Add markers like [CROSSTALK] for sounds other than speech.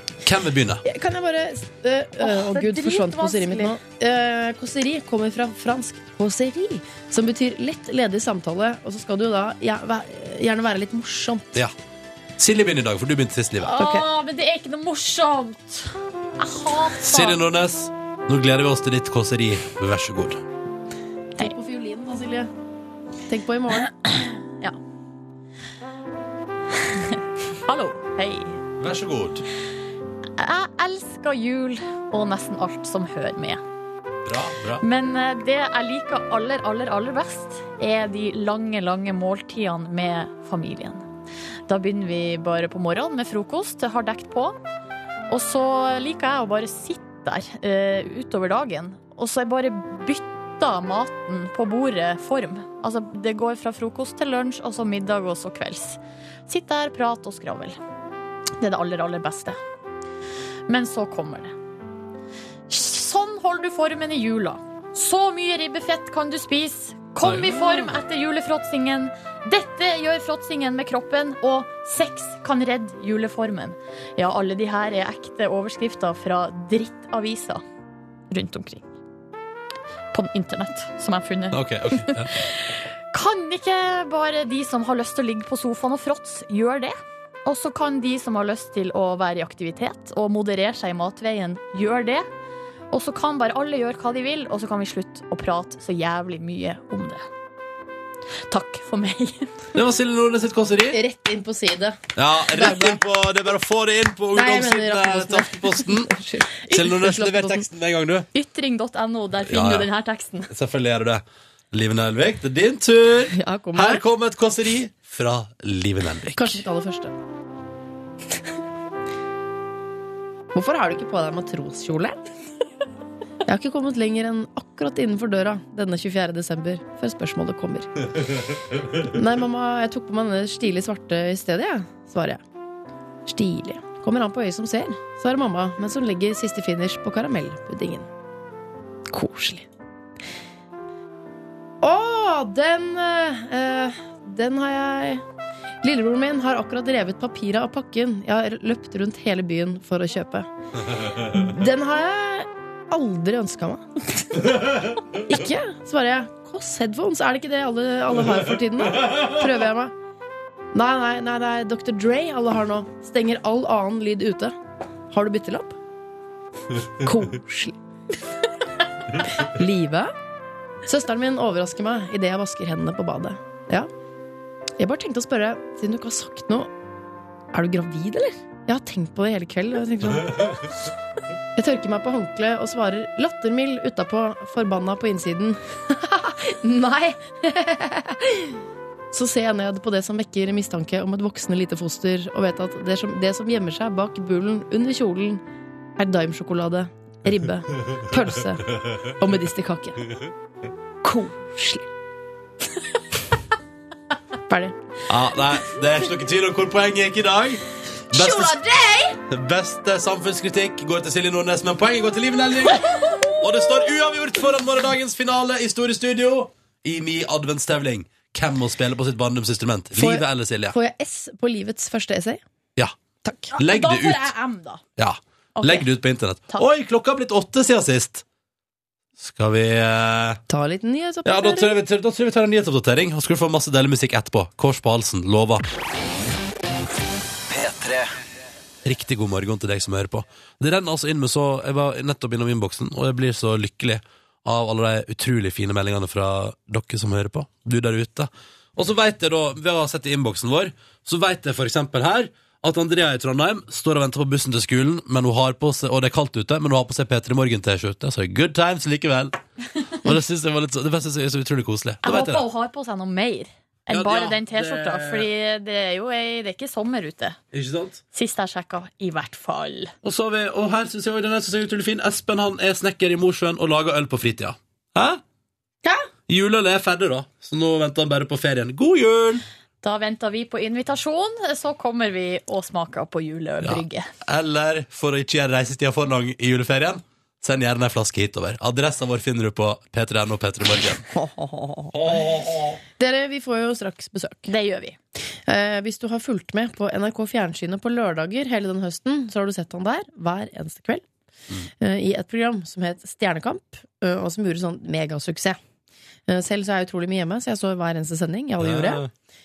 Hvem vil begynne? Ja, Kan jeg bare øh, øh, Å, Åh, det er gud, forsvant kåseriet mitt nå. dritvanskelig. Eh, Kåseri kommer fra fransk kåseri, som betyr lett, ledig samtale. Og så skal det jo da ja, væ- gjerne være litt morsomt. Ja. Silje begynner i dag, for du begynte sist livet. Ok. Åh, men det er ikke noe morsomt! Jeg Silje hater Nordnes, nå gleder vi oss til ditt kåseri. Vær så god. Tenk på fiolinen da, Silje. Tenk på i [LAUGHS] morgen. Hallo. Hei. Vær så god. Jeg elsker jul og nesten alt som hører med. Bra, bra. Men eh, det jeg liker aller, aller, aller best, er de lange, lange måltidene med familien. Da begynner vi bare på morgenen med frokost, har dekt på. Og så liker jeg å bare sitte der eh, utover dagen, og så jeg bare bytter maten på bordet form. Altså, det går fra frokost til lunsj, og så middag, og så kvelds. Sitt der, prat og skravl. Det er det aller, aller beste. Men så kommer det. Sånn holder du formen i jula. Så mye ribbefett kan du spise. Kom i form etter julefråtsingen. Dette gjør fråtsingen med kroppen, og sex kan redde juleformen. Ja, alle de her er ekte overskrifter fra drittaviser rundt omkring. På internett, som jeg har funnet. Ok, ok. Ja. Kan ikke bare de som har lyst til å ligge på sofaen og fråts, gjøre det? Og så kan de som har lyst til å være i aktivitet og moderere seg i matveien, gjøre det. Og så kan bare alle gjøre hva de vil, og så kan vi slutte å prate så jævlig mye om det. Takk for meg. [LAUGHS] Det var Silje Nordnes sitt kåseri. Rett inn på side. Ja, rett inn på Det er bare å få det inn på Nei, jeg mener ungdomssiden til Aftenposten. Silje Nordnes, lever teksten med en gang, du. Ytring.no, Ja, der ja. finner du denne teksten. Selvfølgelig gjør du det. Live Nelvik, det er din tur. Ja, kom Her her. kommer et kåseri fra Live Nelvik. Kanskje mitt aller første. Hvorfor har du ikke på deg matroskjole? Jeg har ikke kommet lenger enn akkurat innenfor døra denne 24. desember, før spørsmålet kommer. Nei, mamma, jeg tok på meg denne stilig svarte i stedet, jeg, svarer jeg. Stilig. Kommer an på øyet som ser, svarer mamma mens hun legger siste finish på karamellpuddingen. Koselig. Å, den eh, Den har jeg Lillebroren min har akkurat revet papiret av pakken jeg har løpt rundt hele byen for å kjøpe. Den har jeg aldri ønska meg. Ikke, svarer jeg. Koss headphones, er det ikke det alle, alle har for tiden? da? Prøver jeg meg. Nei, nei, nei, det er Dr. Dre alle har nå. Stenger all annen lyd ute. Har du byttelapp? Koselig. Live? Søsteren min overrasker meg idet jeg vasker hendene på badet. Ja, jeg bare tenkte å spørre, siden du ikke har sagt noe Er du gravid, eller? Jeg har tenkt på det hele kveld. og Jeg, tenkte sånn. jeg tørker meg på håndkleet og svarer lattermild [LAUGHS] utapå, forbanna på innsiden. Nei! [LAUGHS] så ser jeg ned på det som vekker mistanke om et voksende lite foster, og vet at det som, det som gjemmer seg bak bulen under kjolen, er daimsjokolade, ribbe, pølse og medisterkake. Koselig. Ferdig. Ja, nei, det er ikke noe tvil om hvor poenget gikk i dag. Beste, beste samfunnskritikk går til Silje Nordnes, men poenget går til Liv Nelvik. Og det står uavgjort foran morgendagens finale i Store Studio i min adventstevling. Hvem må spille på sitt barndomsinstrument? Får- Livet eller Silje? Får jeg S på livets første essay? Ja. Takk. Legg Da det får ut. jeg M, da. Ja. Ok. Legg det ut på internett. Takk. Oi, klokka har blitt åtte siden sist. Skal vi eh, Ta litt nyhetsoppdatering. Ja, da tror, jeg vi, da tror jeg vi tar en nyhetsoppdatering. Og så skal du få masse deilig musikk etterpå. Kors på halsen, lover. Riktig god morgen til deg som hører på. Det renner altså inn med så Jeg var nettopp innom innboksen, og jeg blir så lykkelig av alle de utrolig fine meldingene fra dere som hører på. Du der ute. Og så veit jeg da, ved å ha sett i innboksen vår, så veit jeg for eksempel her at Andrea i Trondheim står og venter på bussen til skolen, men hun har på seg, og det er kaldt ute, men hun har på seg P3 Morgen-T-skjorte. Så good times likevel. Og det syns jeg var litt så, det synes jeg er så utrolig koselig. Da Jeg vet håper jeg det. hun har på seg noe mer enn Ja, bare ja, den T-skjorta, det- Fordi det er jo ei, det er ikke sommer ute. Ikke sant? Sist jeg sjekka, i hvert fall. Og, så har vi, og her synes jeg, også- den her synes jeg er utrolig fin. Espen han er snekker i Mosjøen og lager øl på fritida. Hæ? Hæ? Juleølet er ferdig, da, så nå venter han bare på ferien. God jul! Da venter vi på invitasjon, så kommer vi og smaker på julebrygge. Eller for å ikke gjøre reisetida for lang i juleferien, send gjerne ei flaske hitover. Adressa vår finner du på p3.no p3morgen. Dere, vi får jo straks besøk. Det gjør vi. Eh, hvis du har fulgt med på NRK Fjernsynet på lørdager hele den høsten, så har du sett han der hver eneste kveld. Eh, I et program som het Stjernekamp, eh, og som gjorde sånn megasuksess. Eh, selv så er jeg utrolig mye hjemme, så jeg så hver eneste sending. Jeg alle gjorde